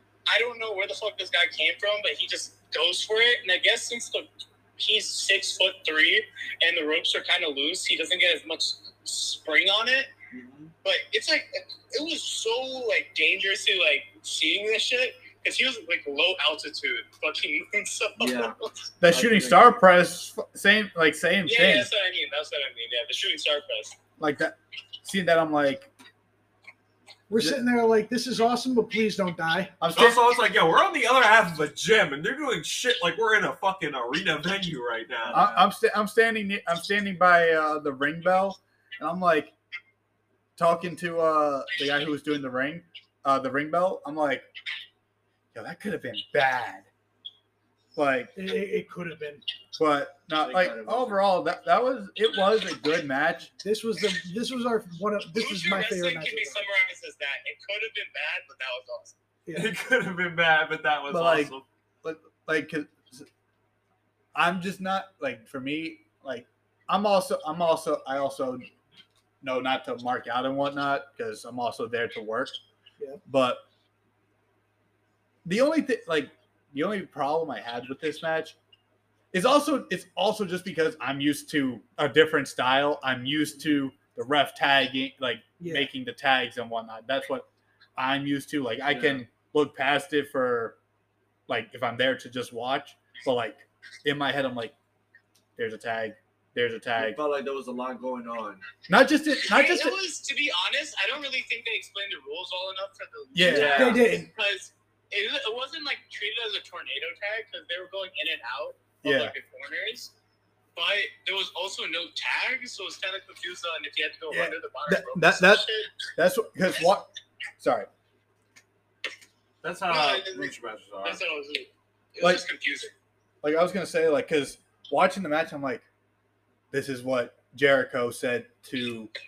I don't know where the fuck this guy came from, but he just goes for it. And I guess since the he's six foot three and the ropes are kind of loose, he doesn't get as much spring on it. Mhm. But it's like it was so like dangerous to like seeing this shit 'cause because he was like low altitude fucking so Yeah. That shooting star press, same like same yeah, yeah, thing. that's what I mean. That's what I mean. Yeah, the shooting star press. Like that, seeing that I'm like We're Yeah. sitting there like, this is awesome, but please don't die. I'm So sta- also, it's like, yo, we're on the other half of a gym, and they're doing shit like we're in a fucking arena venue right Uh, now. I- I'm sta- I'm standing ne- I'm standing by uh, the ring bell, and I'm like talking to uh, the guy who was doing the ring, uh, the ring bell. I'm like, yo, that could have been bad. Like, It, it- it could have been. but not like overall that that was it was a good match. This was the. This was our one of. This is Lucha my favorite wrestling match. can be summarized as that. It could have been bad, but that was awesome. Yeah. It could have been bad, but that was But, like, awesome. But like, i I'm just not like for me like I'm also I'm also I also know not to mark out and whatnot because I'm also there to work. Yeah. But the only thing like the only problem I had with this match is also it's also just because I'm used to a different style. I'm used to the ref tagging like Yeah. making the tags and whatnot. That's what I'm used to. Like I Yeah. can look past it for like if I'm there to just watch. But like in my head, I'm like, there's a tag, there's a I tag. felt like there was a lot going on. Not just it, not just it it. was to be honest, I don't really think they explained the rules well enough for the Yeah. They did. because it, it wasn't like treated as a tornado tag because they were going in and out of Yeah. like the corners. But there was also no tag, so it was kind of confused on if you had to go Yeah. under the bottom That- rope. or that- some that- shit. That's what because what. Sorry, That's how No, it- lucha matches are. That's what I was. It was Like- just confusing. like I was gonna say, like because watching the match, I'm like, this is what Jericho said to